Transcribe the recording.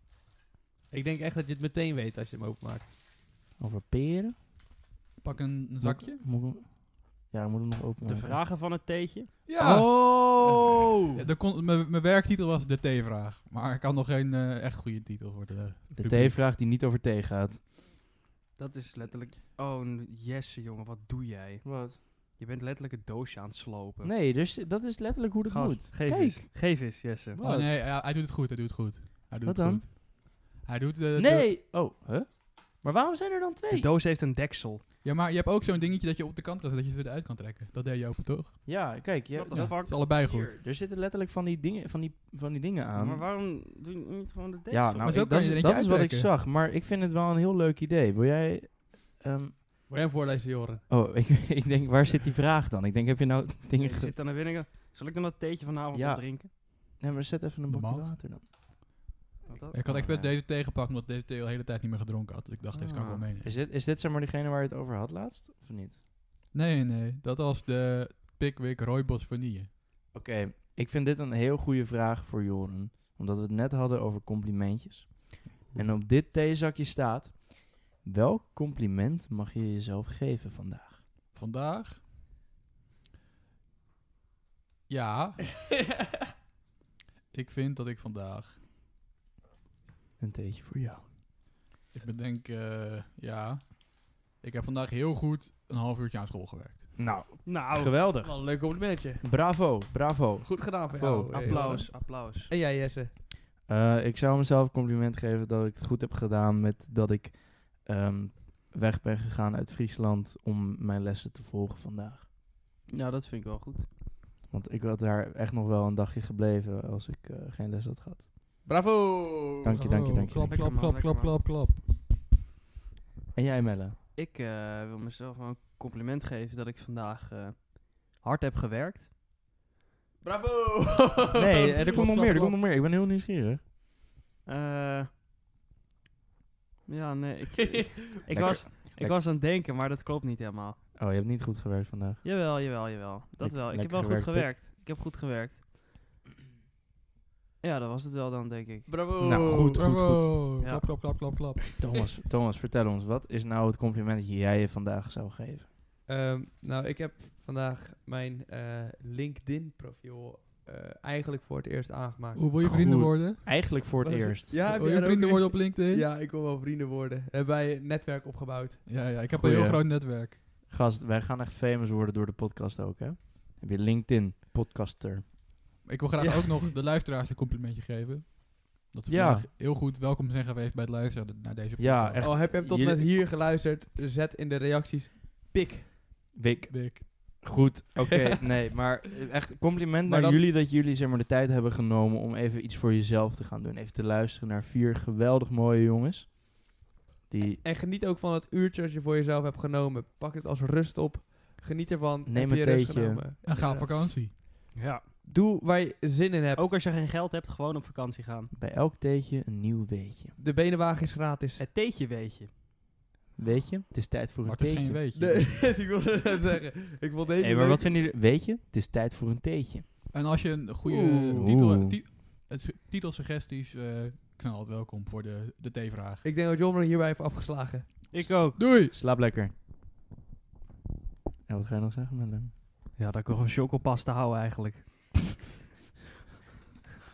Ik denk echt dat je het meteen weet als je hem openmaakt. Over peren? Pak een zakje. Moet ik hem- ja, ik moet hem nog openmaken. De vragen van het theetje. Ja! Oh! Ja, de kon- mijn mijn werktitel was de T-vraag. Maar ik had nog geen eh, echt goede titel voor de. De rubriek. thee-vraag die niet over thee gaat. Dat is letterlijk... Oh, n- Jesse jongen, wat doe jij? Wat? Je bent letterlijk het doosje aan het slopen. Nee, dus dat is letterlijk hoe dat Gast, moet. geef Kijk. eens. Geef eens, Jesse. Oh nee, hij, hij doet het goed. Hij doet het goed. Hij doet Wat het dan? goed. Hij doet eh, de. Nee! Oh, huh? Maar waarom zijn er dan De twee? doos heeft een deksel. Ja, maar je hebt ook zo'n dingetje dat je op de kant kan zetten, dat je het eruit kan trekken. Dat deed je open toch? Ja, kijk. Je, What the ja, fuck? het is allebei goed. Hier. er zitten letterlijk van die dingen, van die, van die dingen aan. Maar waarom doe je niet gewoon de deksel? ja, nou, Maar zo ik- kan dat, je is, er eentje dat is wat ik uittrekken. zag. Maar ik vind het wel een heel leuk idee. Wil jij... ehm, Moet jij hem voorlezen, Joren? oh, ik, ik denk, waar zit die vraag dan? Ik denk, heb je nou dingen... Ik ge- zit dan naar binnen. Zal ik dan dat theetje vanavond Ja. drinken? Nee, maar zet even een bakje Mag. water dan. Wat dat? Ik had expert Oh, ja. deze tegengepakt omdat deze thee al de hele tijd niet meer gedronken had. Dus ik dacht, deze kan ik wel Ah. meenemen. Is dit, is dit zeg maar degene waar je het over had laatst? Of niet? Nee, nee. Dat was de Pickwick Rooibos Vanille. Oké, ik vind dit een heel goede vraag voor Joren. Omdat we het net hadden over complimentjes. En op dit theezakje staat... Welk compliment mag je jezelf geven vandaag? Vandaag. Ja. ik vind dat ik vandaag Een theetje voor jou. Ik bedenk, eh, ja. Ik heb vandaag heel goed een half uurtje aan school gewerkt. Nou, Nou, geweldig. Wel een leuk complimentje. Bravo, bravo. Goed gedaan voor Wow. jou. eh, applaus, Joren. applaus. En jij, Jesse? Eh, ik zou mezelf een compliment geven dat ik het goed heb gedaan met dat ik ehm, weg ben gegaan uit Friesland om mijn lessen te volgen vandaag. Nou, dat vind ik wel goed. Want ik had daar echt nog wel een dagje gebleven als ik eh, geen les had gehad. Bravo! Dank je, dank je, dank je. Klap, klap, Oh, Lekker man, klap, klap, klap, klap. En jij, Melle? Ik eh, wil mezelf wel een compliment geven dat ik vandaag eh, hard heb gewerkt. Bravo! Nee, eh, er Klap, komt nog klap, meer, er klap. komt nog meer. Ik ben heel nieuwsgierig. Eh, Ja, nee. Ik, ik, Lekker. was, ik Lekker. was aan het denken, maar dat klopt niet helemaal. Oh, je hebt niet goed gewerkt vandaag. Jawel, jawel, jawel. Dat Lek- wel. Ik heb lekker wel goed gewerkt, gewerkt. Ik heb goed gewerkt. Ja, dat was het wel dan, denk ik. Bravo. Nou, goed, goed, Bravo. goed. Klap, klap, klap, klap, klap. Thomas, Thomas, vertel ons, wat is nou het compliment dat jij je vandaag zou geven? Ehm, nou, ik heb vandaag mijn eh, LinkedIn-profiel eh, eigenlijk voor het eerst aangemaakt. Oh, Hoe wil je vrienden Goed. worden? Eigenlijk voor het Was het- eerst. Ja, heb wil jij je dat ook vrienden niet? worden op LinkedIn? Ja, ik wil wel vrienden worden. Hebben wij een netwerk opgebouwd. ja, ja, ik heb een Goeie. heel groot netwerk. Gast, wij gaan echt famous worden door de podcast ook, hè? Heb je LinkedIn, podcaster. Ik wil graag Ja. ook nog de luisteraars een complimentje geven. Dat ze Ja. vandaag heel goed welkom zijn geweest bij het luisteren naar deze Ja, podcast. Oh, echt. Al Oh, heb je hem tot jullie- met hier geluisterd, zet in de reacties pik. Wik. Big. Goed, oké, nee, maar eh, echt compliment Maar naar dan- jullie dat jullie zeg maar, de tijd hebben genomen om even iets voor jezelf te gaan doen. Even te luisteren naar vier geweldig mooie jongens. Die En geniet ook van het uurtje dat je voor jezelf hebt genomen. Pak het als rust op. Geniet ervan. Neem heb een je rust theetje. genomen. En ga op Eh, vakantie. Ja. Doe waar je zin in hebt. Ook als je geen geld hebt, gewoon op vakantie gaan. bij elk theetje een nieuw weetje. De benenwagen is gratis. Het theetje weet je. Weet je, het is tijd voor een Maar het is geen theetje. weetje. Nee, ik wilde net zeggen. Ik wil deze Hé, maar wat week- vinden jullie? Weet je, het is tijd voor een theetje. En als je een goede Oeh. titel, Oeh. ti- het s- titelsuggesties, eh ik ben altijd welkom voor de, de T-vraag. Ik denk dat John hierbij heeft afgeslagen. Ik ook. Doei! Slaap lekker. En wat ga je nog zeggen, Mellem? Ja, dat ik wel van chocopasta hou eigenlijk.